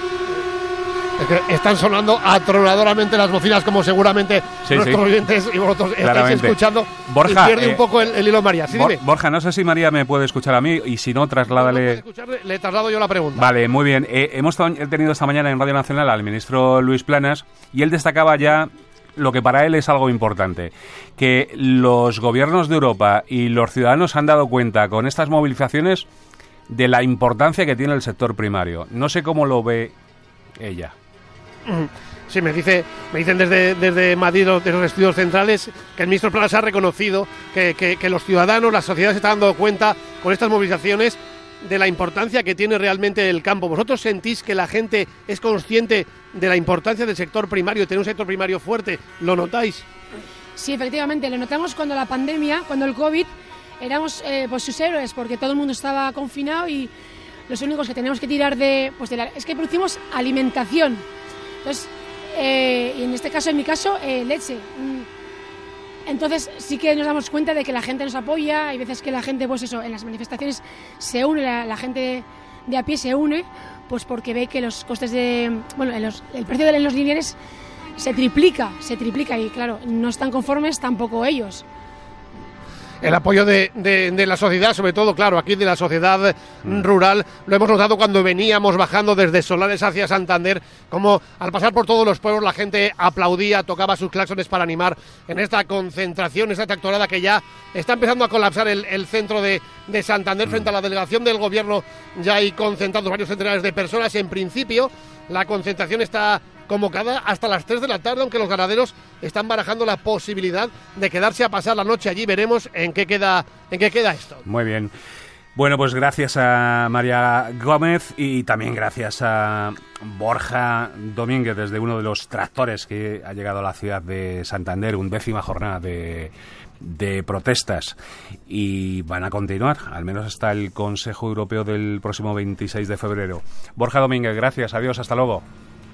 están sonando atronadoramente las bocinas, como seguramente nuestros oyentes y vosotros estáis escuchando. Borja, y pierde un eh, poco el, hilo María. Borja, no sé si María me puede escuchar a mí y si no, trasládale. le traslado yo la pregunta. Vale, muy bien. Eh, hemos tenido esta mañana en Radio Nacional al ministro Luis Planas y él destacaba ya lo que para él es algo importante, que los gobiernos de Europa y los ciudadanos han dado cuenta con estas movilizaciones de la importancia que tiene el sector primario. No sé cómo lo ve ella. Sí, me, me dicen desde, desde Madrid, de los estudios centrales, que el ministro Planas ha reconocido que, que, los ciudadanos, la sociedad se está dando cuenta con estas movilizaciones de la importancia que tiene realmente el campo. ¿Vosotros sentís que la gente es consciente de la importancia del sector primario, tener un sector primario fuerte? ¿Lo notáis? Sí, efectivamente, lo notamos cuando la pandemia, cuando el COVID, éramos eh, pues sus héroes, porque todo el mundo estaba confinado y los únicos que tenemos que tirar de, pues de la, es que producimos alimentación entonces, eh, en este caso, en mi caso, eh, leche. Entonces sí que nos damos cuenta de que la gente nos apoya, hay veces que la gente, pues eso, en las manifestaciones se une, la, gente de, a pie se une, pues porque ve que los costes de, bueno, el precio de los lineales se triplica, se triplica y claro, no están conformes tampoco ellos el apoyo de, de, la sociedad, sobre todo, claro, aquí de la sociedad mm. rural, lo hemos notado cuando veníamos bajando desde Solares hacia Santander, como al pasar por todos los pueblos la gente aplaudía, tocaba sus claxones para animar en esta concentración, esta tractorada que ya está empezando a colapsar el, centro de, de Santander mm. frente a la delegación del gobierno, ya hay concentrados varios centenares de personas. En principio, la concentración está convocada hasta las 3 de la tarde, aunque los ganaderos están barajando la posibilidad de quedarse a pasar la noche allí. Veremos en qué queda, en qué queda esto. Muy bien. Bueno, pues gracias a María Gómez y también gracias a Borja Domínguez desde uno de los tractores que ha llegado a la ciudad de Santander, un décima jornada de protestas y van a continuar, al menos hasta el Consejo Europeo del próximo 26 de febrero. Borja Domínguez, gracias, adiós, hasta luego.